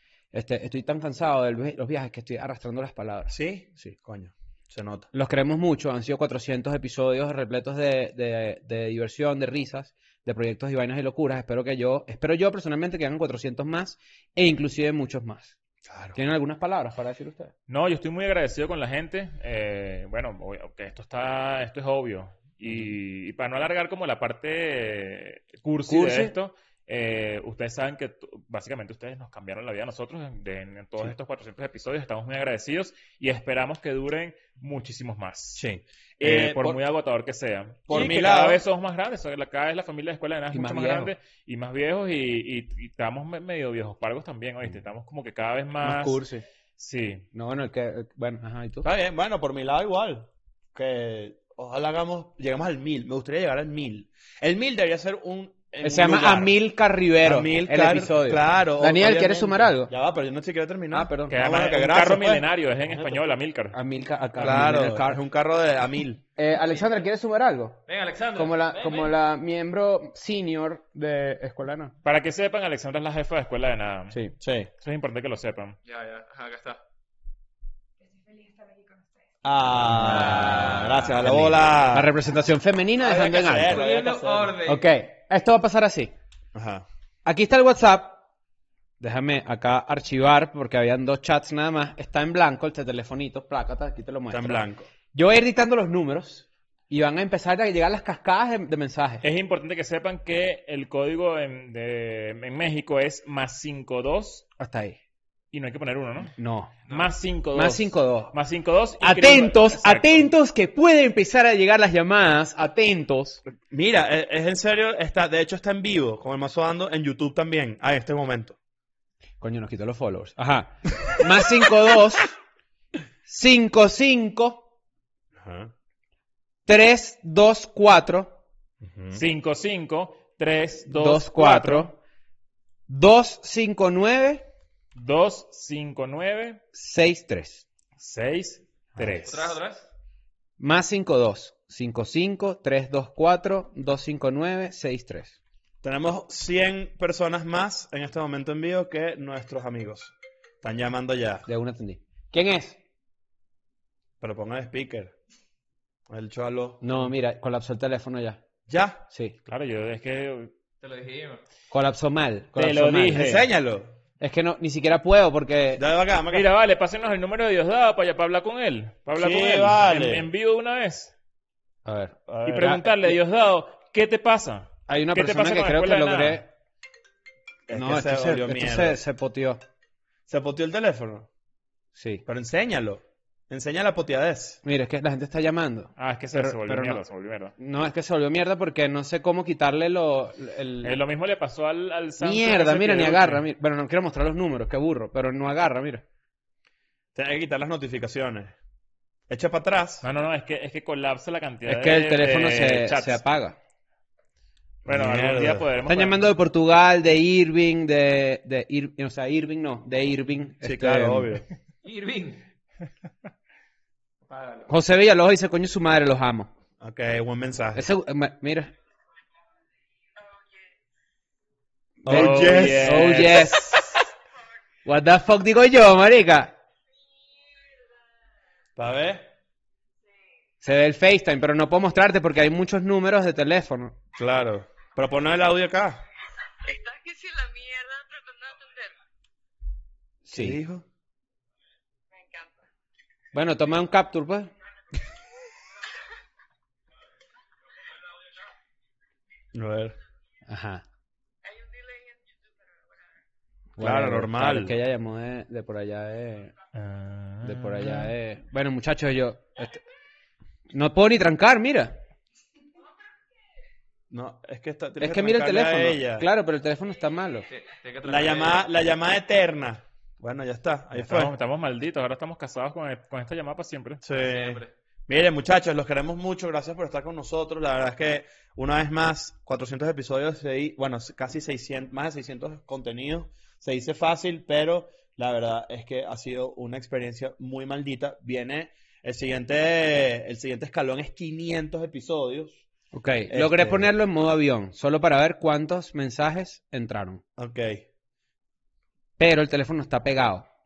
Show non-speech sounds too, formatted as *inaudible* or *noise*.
Este, estoy tan cansado de los viajes que estoy arrastrando las palabras. ¿Sí? Sí, coño. Se nota. Los queremos mucho, han sido 400 episodios repletos de, de- de diversión, de risas, de proyectos y vainas y locuras. Espero que yo, espero yo personalmente que hagan 400 más e inclusive muchos más. Claro. ¿Tienen algunas palabras para decir ustedes? No, yo estoy muy agradecido con la gente. Eh, bueno, obvio, que esto está, esto es obvio. Y, y para no alargar como la parte eh, cursi, Cursi. de esto, eh, ustedes saben que t- básicamente ustedes nos cambiaron la vida a nosotros en, de- en todos estos 400 episodios. Estamos muy agradecidos y esperamos que duren muchísimos más. Sí. Eh, Eh, por, por- muy agotador que sea. por y mi que lado- cada vez somos más grandes. o sea, Cada vez la familia de escuela de nada es Y mucho más más, viejos. grande y más viejos. Y, y- y estamos me- medio viejos pargos también, ¿oíste? Estamos como que cada vez más. Más cursi. Sí. No, bueno, el que, el- bueno, ajá, ¿y tú? Está bien, bueno, por mi lado igual. Que ojalá hagamos, llegamos al mil. Me gustaría llegar al mil. El mil debería ser un. en Se un llama lugar. Amilcar Rivero, Amilcar, el episodio. Claro. Daniel, obviamente. ¿quieres sumar algo? Ya va, pero yo no sé quiero terminar. Ah, perdón. Que Ah, además bueno, que es un gracias, carro pues. milenario, es en español, Amilcar. Amilcar, acá, Claro, Amilcar. es un carro de a mil. Eh, Alexandra, ¿quieres sumar algo? Ven, Alexandra. Como la, ven, como ven. la miembro senior de Escuela No. Para que sepan, Alexandra es la jefa de escuela de nada. Sí. Sí. Eso es importante que lo sepan. Ya, ya, ajá, acá está. Ah, gracias, a la La bola. representación femenina Había dejando que en alto. hacerlo, había que Poniendo hacerlo. orden. Ok, esto va a pasar así. Ajá. Aquí está el WhatsApp. Déjame acá archivar porque habían dos chats nada más. Está en blanco este telefonito, plácata, aquí te lo Está muestro. en blanco. Yo voy a ir dictando los números y van a empezar a llegar las cascadas de, de mensajes. Es importante que sepan que el código en, de- en México es más 52 Hasta ahí. y no hay que poner uno, ¿no? No. Más 52. Más 52. Más 52. y Atentos, escriban- Exacto. atentos que pueden empezar a llegar las llamadas. Atentos. Mira, es, es en serio, está, de hecho está en vivo, con el mazo dando en YouTube también, a este momento. Coño, nos quitó los followers. Ajá. Más 52 55 Ajá. 324 55 3 2 4 24 259 2 5 9 63. 6 3. ¿Otra vez, otra vez? Más 52 55 324 259 63. Tenemos 100 personas más en este momento en vivo que nuestros amigos. Están llamando ya, De una atendí. ¿Quién es? pero pongan el speaker. El cholo. No, mira, colapsó el teléfono ya. ¿Ya? Sí. Claro, yo es que. Te lo dijimos. Colapsó mal. Te colapsó lo mal. dije. Enséñalo. Es que no, ni siquiera puedo porque. Ya, acá, acá. Mira, vale, pásenos el número de Diosdado para, para hablar con él. Para hablar Sí, con él. vale. En, en vivo de una vez. A ver. A Y ver, preguntarle, Diosdado, ¿qué te pasa? Hay una ¿Qué te persona pasa que con la creo que escuela de logré. nada? es no, que esto, se se, volvió esto mierda. se- se poteó. Se poteó el teléfono. Sí. Pero enséñalo. Enseña la poteadez. Mira, es que la gente está llamando. Ah, es que se, Pero- se volvió pero mierda, no. se volvió mierda. No, es que se volvió mierda porque no sé cómo quitarle lo. El... Eh, lo mismo le pasó al, al Samsung Mierda, ese mira, que- ni agarra. Mira. Bueno, no quiero mostrar los números, qué burro, pero no agarra, mira. Tienes que quitar las notificaciones. Echa para atrás. No, no, no, es que, es que colapsa la cantidad Es que el de- teléfono de se, chats. se apaga. eh, Bueno, algún Mierda. día podremos... Están llamando de Portugal, de Irving, de. de Ir- O sea, Irving no, de Irving. Sí, este, claro, obvio. Irving. Págalo. José Villalobos dice, coño, su madre, los amo. Ok, buen mensaje. Ese- eh, ma- mira. Oh, Ven- yes. Oh, *laughs* yes. What the fuck digo yo, marica. ¿Para ver? Se ve el FaceTime, pero no puedo mostrarte porque hay muchos números de teléfono. Claro. Pero poner el audio acá. Estás que si la mierda tratando de atender. ¿Qué dijo? Me encanta. Bueno, toma un capture, pues. A ver. Ajá. Claro, normal. es que ella llamó de, de por allá de. De por allá de. Bueno, muchachos, yo. este- no puedo ni trancar, mira. No, es que está. Es que mira el trancarle a teléfono. ella. Claro, pero el teléfono está malo. La llamada, la llamada eterna. Bueno, ya está. Ahí fue. Estamos, estamos malditos, ahora estamos casados con, el- con esta llamada para siempre. Sí. Miren, muchachos, los queremos mucho. Gracias por estar con nosotros. La verdad es que, una vez más, 400 episodios, se hi- bueno, s- casi 600, más de 600 contenidos. Se dice fácil, pero la verdad es que ha sido una experiencia muy maldita. Viene el siguiente, el siguiente escalón es 500 episodios. Ok, logré Este- ponerlo en modo avión, solo para ver cuántos mensajes entraron. Ok, Pero el teléfono está pegado.